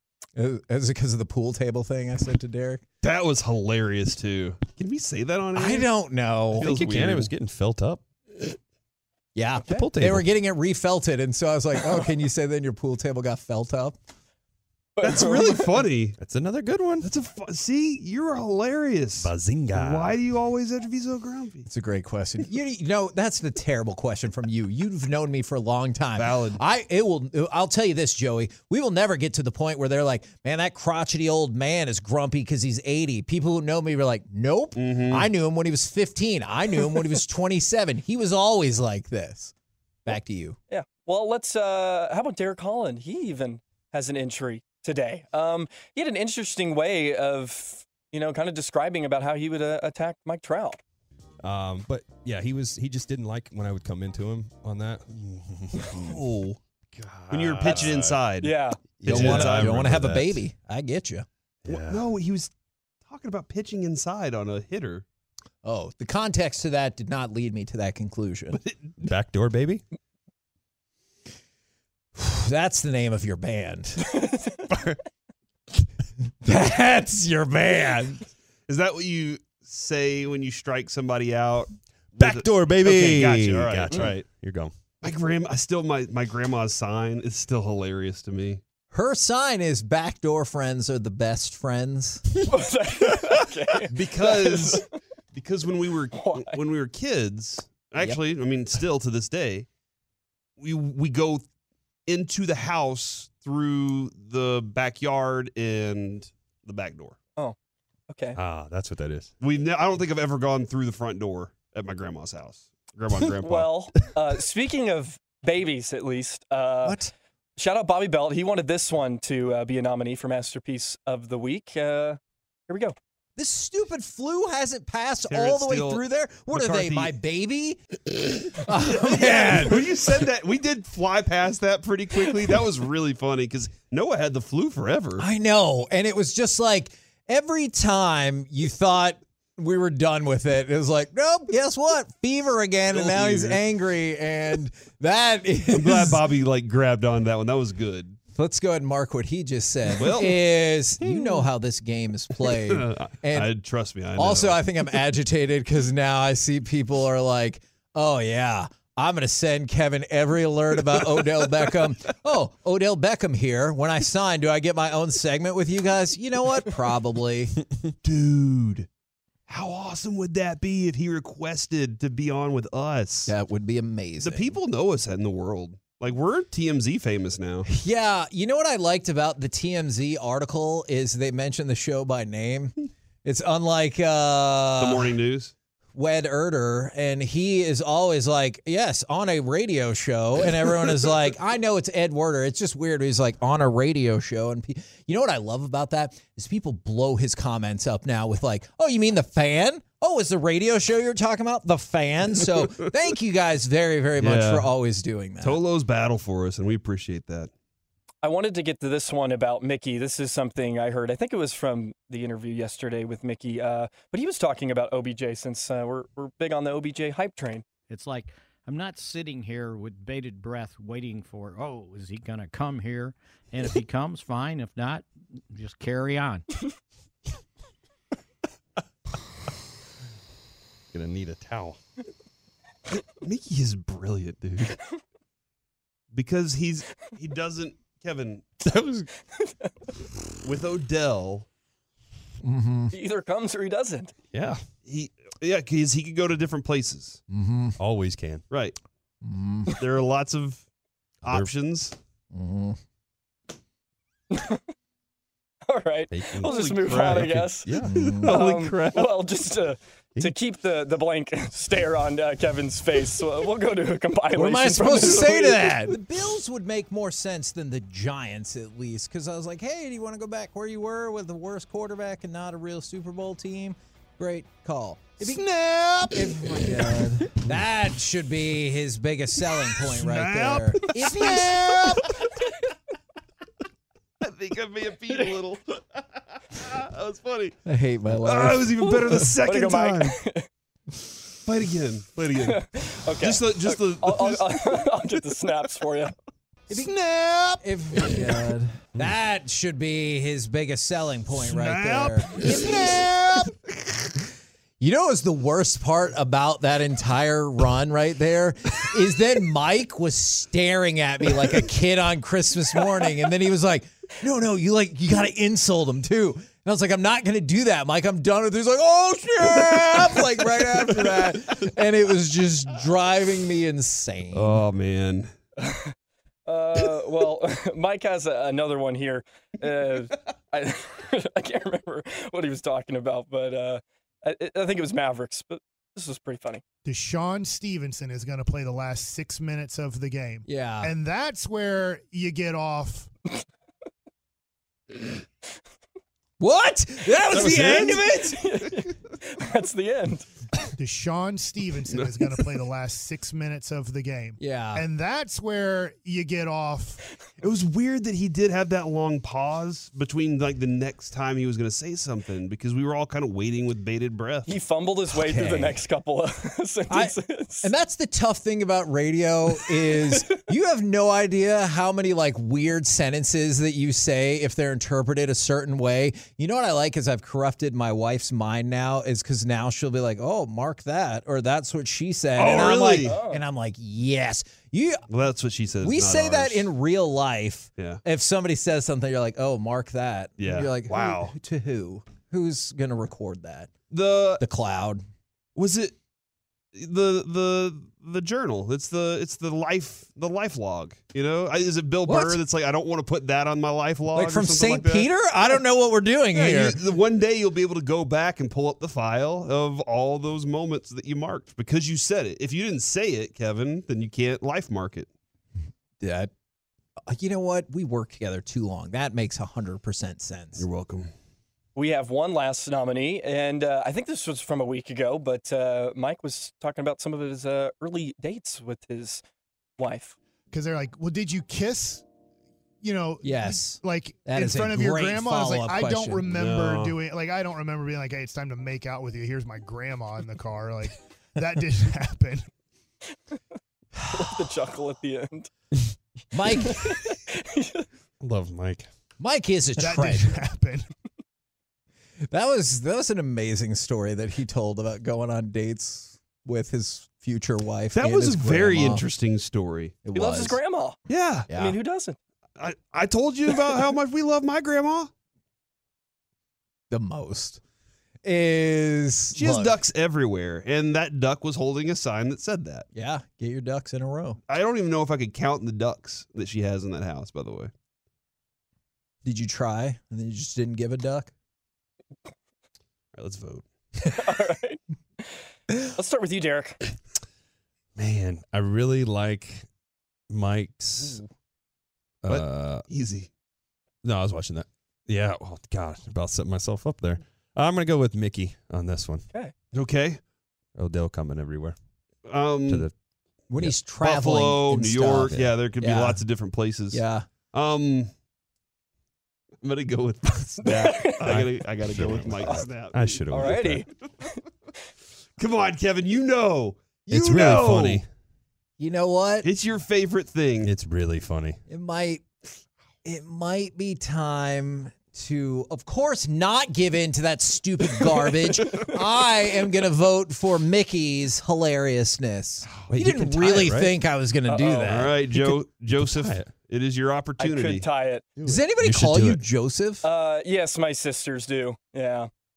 Is Uh, is it because of the pool table thing I said to Derek? That was hilarious too. Can we say that on? I air? don't know. I think you Feels can. It weird. was getting felt up. Yeah. The pool They table. were getting it refelted, and so I was like, "Oh, can you say then your pool table got felt up?" That's really funny. That's another good one. That's a fu- see. You're hilarious. Bazinga. Why do you always have to be so grumpy? It's a great question. You, you know, that's a terrible question from you. You've known me for a long time. Valid. I it will. I'll tell you this, Joey. We will never get to the point where they're like, "Man, that crotchety old man is grumpy because he's 80." People who know me were like, "Nope. Mm-hmm. I knew him when he was 15. I knew him when he was 27. He was always like this." Back to you. Yeah. Well, let's. Uh, how about Derek Holland? He even has an entry today. Um, he had an interesting way of, you know, kind of describing about how he would uh, attack Mike Trout. Um, but yeah, he was he just didn't like when I would come into him on that. Oh, when you were pitching inside. Yeah. You Pitching don't want inside. to. You don't want remember to have a that. baby. I get you. Wha- Yeah. No, he was talking about pitching inside on a hitter. Oh, the context to that did not lead me to that conclusion. Backdoor baby. That's the name of your band. That's your band. Is that what you say when you strike somebody out? Backdoor baby. Okay, gotcha. All right, Gotcha. all right. You're going. My grandma, I still my my grandma's sign is still hilarious to me. Her sign is backdoor friends are the best friends. okay. because because when we were Why? when we were kids, actually, I mean, still to this day, we we go into the house through the backyard and the back door. Okay. Ah, that's what that is. We've ne- I don't think I've ever gone through the front door at my grandma's house. Grandma and grandpa. Well, uh, speaking of babies, at least. Uh, What? Shout out Bobby Belt. He wanted this one to uh, be a nominee for Masterpiece of the Week. Uh, here we go. This stupid flu hasn't passed Terrence all the way Steele, through there. What are they, McCarthy- my baby? oh, Man, man. when you said that, we did fly past that pretty quickly. That was really funny because Noah had the flu forever. I know. And it was just like every time you thought we were done with it, it was like, nope, guess what? Fever again. and Still now he's fever. angry. And that is. I'm glad Bobby like grabbed on that one. That was good. Let's go ahead and mark what he just said. Well- is you know how this game is played. And I, trust me. I know. also, I think I'm agitated because now I see people are like, "Oh yeah, I'm gonna send Kevin every alert about Odell Beckham." Oh, Odell Beckham here. When I sign, do I get my own segment with you guys? You know what? Probably. dude, how awesome would that be if he requested to be on with us? That would be amazing. The people know us in the world. Like we're TMZ famous now. Yeah, you know what I liked about the TMZ article is they mentioned the show by name. It's unlike uh, the morning news. Wed Erder, and he is always like, "Yes, on a radio show," and everyone is like, "I know it's Ed Werder." It's just weird. He's like on a radio show, and pe- you know what I love about that is people blow his comments up now with like, "Oh, you mean the fan? Oh, is the radio show you're talking about the fan?" So thank you guys very, very much Yeah. for always doing that. Tolo's battle for us, and we appreciate that. I wanted to get to this one about Mickey. This is something I heard. I think it was from the interview yesterday with Mickey, uh, but he was talking about OBJ since uh, we're, we're big on the OBJ hype train. It's like I'm not sitting here with bated breath waiting for, oh, is he going to come here? And if he comes, fine. If not, just carry on. Gonna need a towel. Mickey is brilliant, dude. because he's he doesn't Kevin That was with Odell. Mm-hmm. He either comes or he doesn't. yeah. He yeah, because he could go to different places. Mm-hmm. Always can. Right. Mm-hmm. There are lots of There- options. Mm-hmm. All right. Taking- We'll just Holy move crap. on, I guess. Yeah. Um, Well, just to, to keep the, the blank stare on uh, Kevin's face, we'll, we'll go to a compilation. What am I from supposed to this say to week. that? The Bills would make more sense than the Giants, at least, because I was like, hey, do you want to go back where you were with the worst quarterback and not a real Super Bowl team? Great call. Snap! oh That should be his biggest selling point right there. If Snap! I think I may have beat a little. that was funny. I hate my Ah, it was even better the Way to second go, Mike. time. Play it again. Play it again. Okay. Just the just the, I'll, I'll, I'll, I'll get the snaps for you. Snap! Oh, If That should be his biggest selling point right there. Snap! You know what's the worst part about that entire run right there? Is then Mike was staring at me like a kid on Christmas morning, and then he was like, no, no, you like you gotta insult him too. And I was like, I'm not gonna do that, Mike. I'm done with this. He's like, oh snap! like right after that, and it was just driving me insane. Oh man. Uh, well, Mike has a, another one here. Uh, I, I can't remember what he was talking about, but uh, I, I think it was Mavericks. But this was pretty funny. Deshaun Stevenson is going to play the last six minutes of the game. Yeah. And that's where you get off. What? That was, the end of it? That's the end. Deshaun Stevenson is going to play the last six minutes of the game. Yeah. And that's where you get off. It was weird that he did have that long pause between like the next time he was going to say something because we were all kind of waiting with bated breath. He fumbled his way through the Okay. next couple of I- sentences. And that's the tough thing about radio is you have no idea how many like weird sentences that you say if they're interpreted a certain way. You know what I like is I've corrupted my wife's mind now is because now she'll be like, "Oh, mark that," or "That's what she said," Oh, and I'm really? like, and I'm like, "Yes, you." well, that's what she says. we not say that ours. in real life. Yeah. If somebody says something, you're like, "Oh, mark that." Yeah. You're like, who- Wow. To who? Who's gonna record that? the The cloud. was it the the the journal. It's the it's the life the life log. You know, I, is it Bill What? Burr that's like I don't want to put that on my life log Like or from something St. like that? Peter? I don't know what we're doing Yeah, here. you- the one day you'll be able to go back and pull up the file of all those moments that you marked because you said it. If you didn't say it, Kevin, then you can't life mark it. Yeah. I- uh, You know what? We worked together too long. That makes 100% sense. welcome. we have one last nominee, and uh, I think this was from a week ago, but uh, Mike was talking about some of his uh, early dates with his wife. Because they're like, well, did you kiss? You know, Yes. like That in is a front of your great grandma. I was like, follow-up I don't question. remember No. doing like I don't remember being like, hey, it's time to make out with you. Here's my grandma in the car. Like that didn't happen. the chuckle at the end. Mike Love Mike. Mike is a That treasure. didn't happen. That was that was an amazing story that he told about going on dates with his future wife. That and was his a very grandma. interesting story. It He was. loves his grandma. Yeah. Yeah. I mean, who doesn't? I, I told you about how much we love my grandma. the most is She has look, ducks everywhere, and that duck was holding a sign that said that. Yeah, get your ducks in a row. I don't even know if I could count the ducks that she has in that house, by the way. Did you try and then you just didn't give a duck? All right, let's vote. All right. Let's start with you, Derek. Man, I really like Mike's. What? Uh, Easy. no, I was watching that. Yeah. Oh God, about setting myself up there. I'm gonna go with Mickey on this one. Okay. Odell coming everywhere Um, to the When Yeah. he's traveling, Buffalo, and New stuff. York. Yeah, there could Yeah. be lots of different places. yeah. Um, I'm gonna go with snap. I gotta, I gotta go with Mike snap. I should have. Alrighty. Come on, Kevin. You know, you It's really know. funny. You know what? It's your favorite thing. It's really funny. it might it might be time to of course not give in to that stupid garbage i am going to vote for mickey's hilariousness you Wait, you didn't can tie really it, right? think i was going to do Uh-oh. that All right, Joe, Joseph. tie it. it is your I opportunity. could tie it. does anybody You should call do you it. joseph Uh, yes, my sisters do. Yeah.